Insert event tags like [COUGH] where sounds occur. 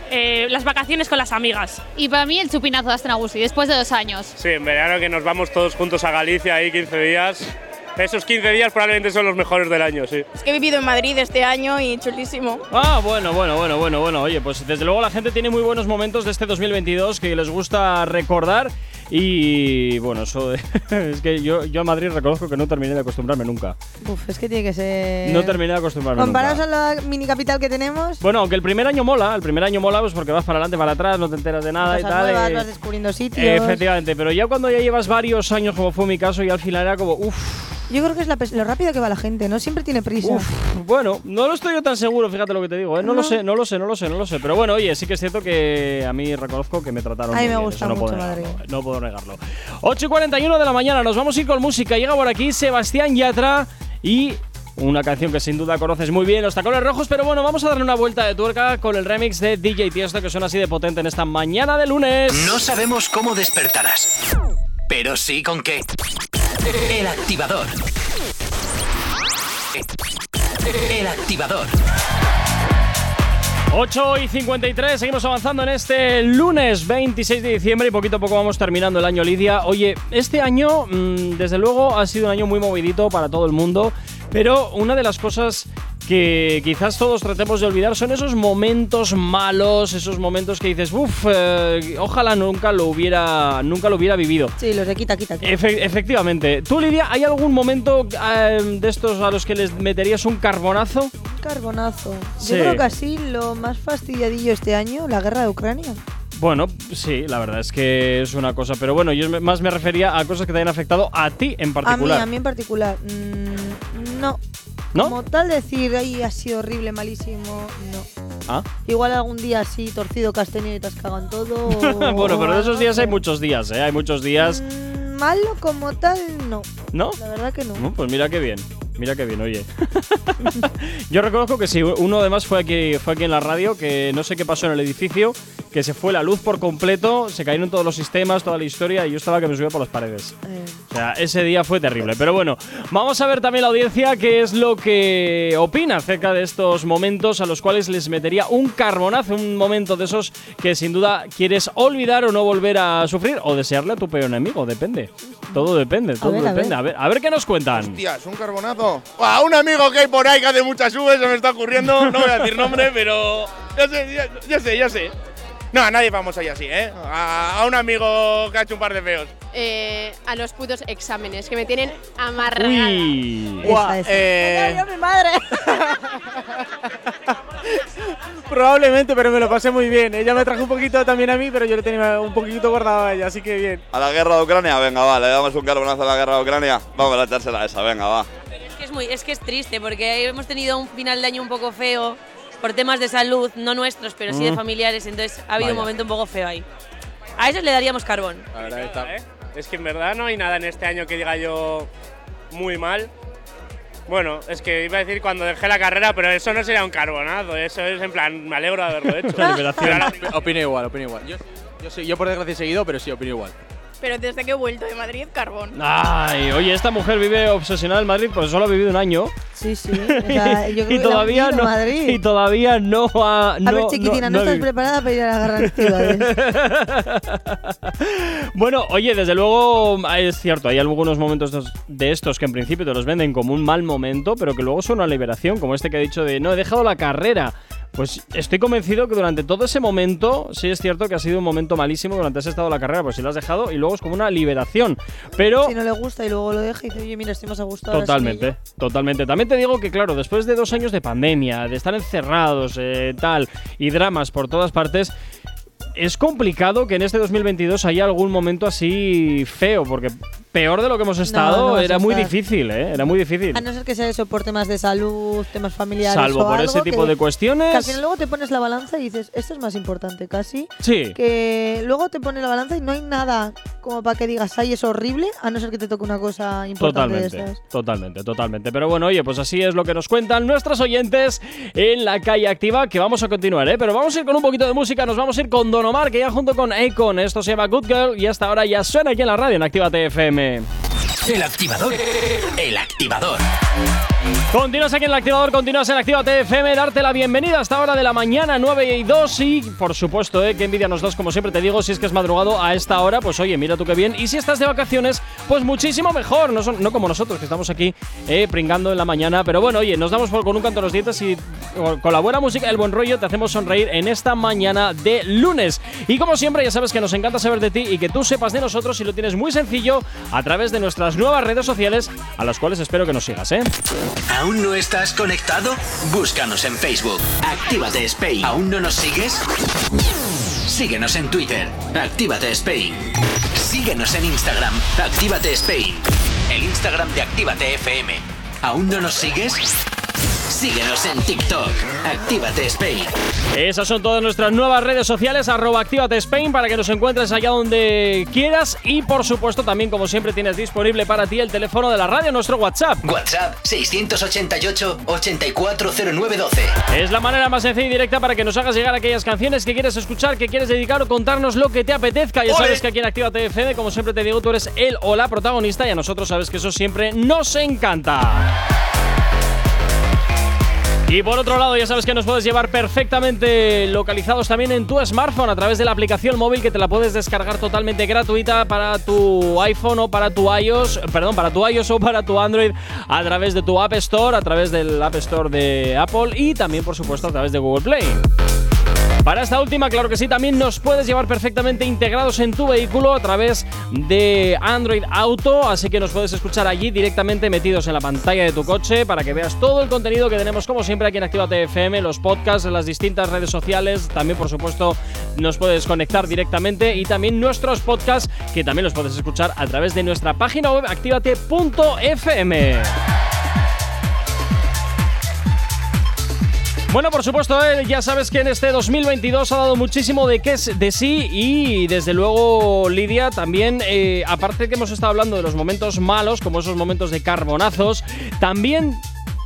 las vacaciones con las amigas. Y para mí el chupinazo de Astenagusi, después de dos años. Sí, en verano que nos vamos todos juntos a Galicia ahí 15 días. Esos 15 días probablemente son los mejores del año, sí. Es que he vivido en Madrid este año y chulísimo. Ah, bueno, bueno, bueno, bueno, bueno. Oye, pues desde luego la gente tiene muy buenos momentos de este 2022 que les gusta recordar. Y bueno, eso [LAUGHS] es que yo, yo a Madrid reconozco que no terminé de acostumbrarme nunca. Uf, es que tiene que ser. No terminé de acostumbrarme Comparados nunca. Pues, a la mini capital que tenemos, Bueno, aunque el primer año mola, el primer año mola pues porque vas para adelante, para atrás, no te enteras de nada cosas y tal. nuevas, eh, vas descubriendo sitios. efectivamente, pero ya cuando ya llevas varios años, como fue mi caso, y al final era como, uff, Yo creo que es la pes- lo rápido que va la gente, ¿no? Siempre tiene prisa. Bueno, no lo estoy yo tan seguro, fíjate lo que te digo, ¿eh? No, lo No. sé, no lo sé, no lo sé, no lo sé. Pero bueno, oye, sí que es cierto que a mí reconozco que me trataron A mí muy me bien, gusta eso no puedo mucho negarlo, Madrid. No puedo negarlo. 8 y 41 de la mañana, nos vamos a ir con música. Llega por aquí Sebastián Yatra y una canción que sin duda conoces muy bien, Los Tacones Rojos. Pero bueno, vamos a darle una vuelta de tuerca con el remix de DJ Tiesto que suena así de potente en esta mañana de lunes. No sabemos cómo despertarás, pero sí con qué. El activador. El activador. 8 y 53, seguimos avanzando en este lunes 26 de diciembre y poquito a poco vamos terminando el año, Lidia. Oye, este año, mm, desde luego, ha sido un año muy movidito para todo el mundo, pero una de las cosas que quizás todos tratemos de olvidar son esos momentos malos, esos momentos que dices, uff, ojalá nunca lo hubiera, nunca lo hubiera vivido. Sí, los de quita, quita. quita. Efe- efectivamente. ¿Tú, Lidia, hay algún momento eh, de estos a los que les meterías un carbonazo? Carbonazo. Yo Sí. creo que así lo más fastidiadillo este año, la guerra de Ucrania. Bueno, sí, la verdad es que es una cosa, pero bueno, yo me- más me refería a cosas que te hayan afectado a ti en A mí, particular. a mí en particular. mm, no. ¿No? Como tal decir, ahí ha sido horrible, malísimo, no. Ah. [LAUGHS] Igual algún día así torcido que has tenido y te has cagado en [LAUGHS] todo. o- bueno, pero de esos o- días hay muchos días, ¿eh? Hay muchos días, Mm, Malo como tal, no. ¿no? La verdad que no. Mm, Pues mira qué bien, mira qué bien, oye. [LAUGHS] Yo reconozco que sí, uno además fue aquí, fue aquí en la radio, que no sé qué pasó en el edificio, que se fue la luz por completo, se cayeron todos los sistemas, toda la historia, y yo estaba que me subía por las paredes. Eh, O sea, ese día fue terrible. Pero bueno, vamos a ver también la audiencia qué es lo que opina acerca de estos momentos a los cuales les metería un carbonazo, un momento de esos que sin duda quieres olvidar o no volver a sufrir o desearle a tu peor enemigo, depende. Todo depende, todo ver, a depende. ver. A ver, a ver qué nos cuentan. Hostias, un carbonazo. A un amigo que hay por ahí que hace muchas subes, se me está ocurriendo. No voy a decir nombre, pero. Ya sé, ya, ya sé, ya sé. No, a nadie vamos ahí así, ¿eh? A, a un amigo que ha hecho un par de feos. Eh, a los putos exámenes, que me tienen amarrada. Uy. Esa, esa. eh, mi [LAUGHS] madre! probablemente, pero me lo pasé muy bien. Ella me trajo un poquito también a mí, pero yo le tenía un poquito guardado a ella, así que bien. ¿A la guerra de Ucrania? Venga, va, le damos un carbonazo a la guerra de Ucrania. Vamos a echársela a esa, venga, va. Es que es, muy, es que es triste porque hemos tenido un final de año un poco feo por temas de salud, no nuestros, pero sí de Mm. familiares, entonces ha habido un Vaya. momento un poco feo ahí. A esos le daríamos carbón. La verdad está- ¿eh? Es que en verdad no hay nada en este año que diga yo muy mal. Bueno, es que iba a decir cuando dejé la carrera, pero eso no sería un carbonazo, eso es en plan, me alegro de haberlo hecho. Una liberación. opino igual, opino igual. Yo, yo, sí- yo por desgracia he seguido, pero sí, opino igual. Pero desde que he vuelto de Madrid, carbón. Ay, oye, esta mujer vive obsesionada en Madrid, pues solo ha vivido un año. Sí, sí. sea, yo creo [LAUGHS] que y la todavía han vivido no, en Madrid. y todavía no ha. a ver, chiquitina, no, estás preparada para ir a la guerra ¿eh? de [LAUGHS] ciudades. Bueno, oye, desde luego es cierto, hay algunos momentos de- de estos que en principio te los venden como un mal momento, pero que luego son una liberación, como este que he dicho de no, he dejado la carrera. Pues estoy convencido que durante todo ese momento, sí es cierto que ha sido un momento malísimo durante ese estado de la carrera, pues si lo has dejado y luego es como una liberación. Pero si no le gusta y luego lo deja y dice, oye, mira, este estoy más a gusto. ahora sin Totalmente, ella". totalmente. También te digo que, claro, después de dos años de pandemia, de estar encerrados, eh, tal, y dramas por todas partes, es complicado que en este 2022 haya algún momento así feo, porque peor de lo que hemos estado no vas era a muy estar. difícil, ¿eh? Era muy difícil. A no ser que sea eso por temas de salud, temas familiares. Salvo o por algo ese tipo que- de cuestiones. que al final luego te pones la balanza y dices, esto es más importante casi. Sí. Que luego te pones la balanza y no hay nada como para que digas, ay, es horrible, a no ser que te toque una cosa importante de Totalmente, estas. totalmente, totalmente. Pero bueno, oye, pues así es lo que nos cuentan nuestros oyentes en la calle activa, que vamos a continuar, ¿eh? Pero vamos a ir con un poquito de música, nos vamos a ir con Don Omar, que ya junto con Akon, esto se llama Good Girl, y hasta ahora ya suena aquí en la radio en Actívate FM. El activador. El activador. Continúas aquí en el activador, continúas en Actívate FM, darte la bienvenida hasta hora de la mañana, 9 y 2 y por supuesto, ¿eh? que envidia nos dos, como siempre te digo, si es que es madrugado a esta hora, pues oye, mira tú qué bien, y si estás de vacaciones, pues muchísimo mejor, no, son- no como nosotros que estamos aquí eh, pringando en la mañana, pero bueno, oye, nos damos por con un canto a los dientes y con con la buena música, el buen rollo, te hacemos sonreír en esta mañana de lunes. Y como siempre, ya sabes que nos encanta saber de ti y que tú sepas de nosotros y lo tienes muy sencillo a través de nuestras nuevas redes sociales, a las cuales espero que nos sigas, ¿eh? ¿Aún no estás conectado? Búscanos en Facebook. Actívate Spain. ¿Aún no nos sigues? Síguenos en Twitter. Actívate Spain. Síguenos en Instagram. Actívate Spain. el Instagram de Actívate FM. ¿Aún no nos sigues? Síguenos en TikTok. Actívate Spain. Esas son todas nuestras nuevas redes sociales, arroba Actívate Spain, para que nos encuentres allá donde quieras. Y por supuesto, también, como siempre, tienes disponible para ti el teléfono de la radio, nuestro WhatsApp. WhatsApp 688 840912. Es la manera más sencilla y directa para que nos hagas llegar aquellas canciones que quieres escuchar, que quieres dedicar o contarnos lo que te apetezca. Ya ¡Ole! sabes que aquí en Actívate FM, como siempre te digo, tú eres el o la protagonista y a nosotros sabes que eso siempre nos encanta. Y por otro lado, ya sabes que nos puedes llevar perfectamente localizados también en tu smartphone a través de la aplicación móvil que te la puedes descargar totalmente gratuita para tu iPhone o para tu iOS, perdón, para tu iOS o para tu Android a través de tu App Store, a través del App Store de Apple y también, por supuesto, a través de Google Play. Para esta última, claro que sí, también nos puedes llevar perfectamente integrados en tu vehículo a través de Android Auto, así que nos puedes escuchar allí directamente metidos en la pantalla de tu coche para que veas todo el contenido que tenemos como siempre aquí en Actívate FM, los podcasts, las distintas redes sociales, también por supuesto nos puedes conectar directamente y también nuestros podcasts que también los puedes escuchar a través de nuestra página web activate.fm. Bueno, por supuesto, eh, ya sabes que en este 2022 ha dado muchísimo de, qué es- de sí y desde luego, Lidia, también, eh, aparte que hemos estado hablando de los momentos malos, como esos momentos de carbonazos, también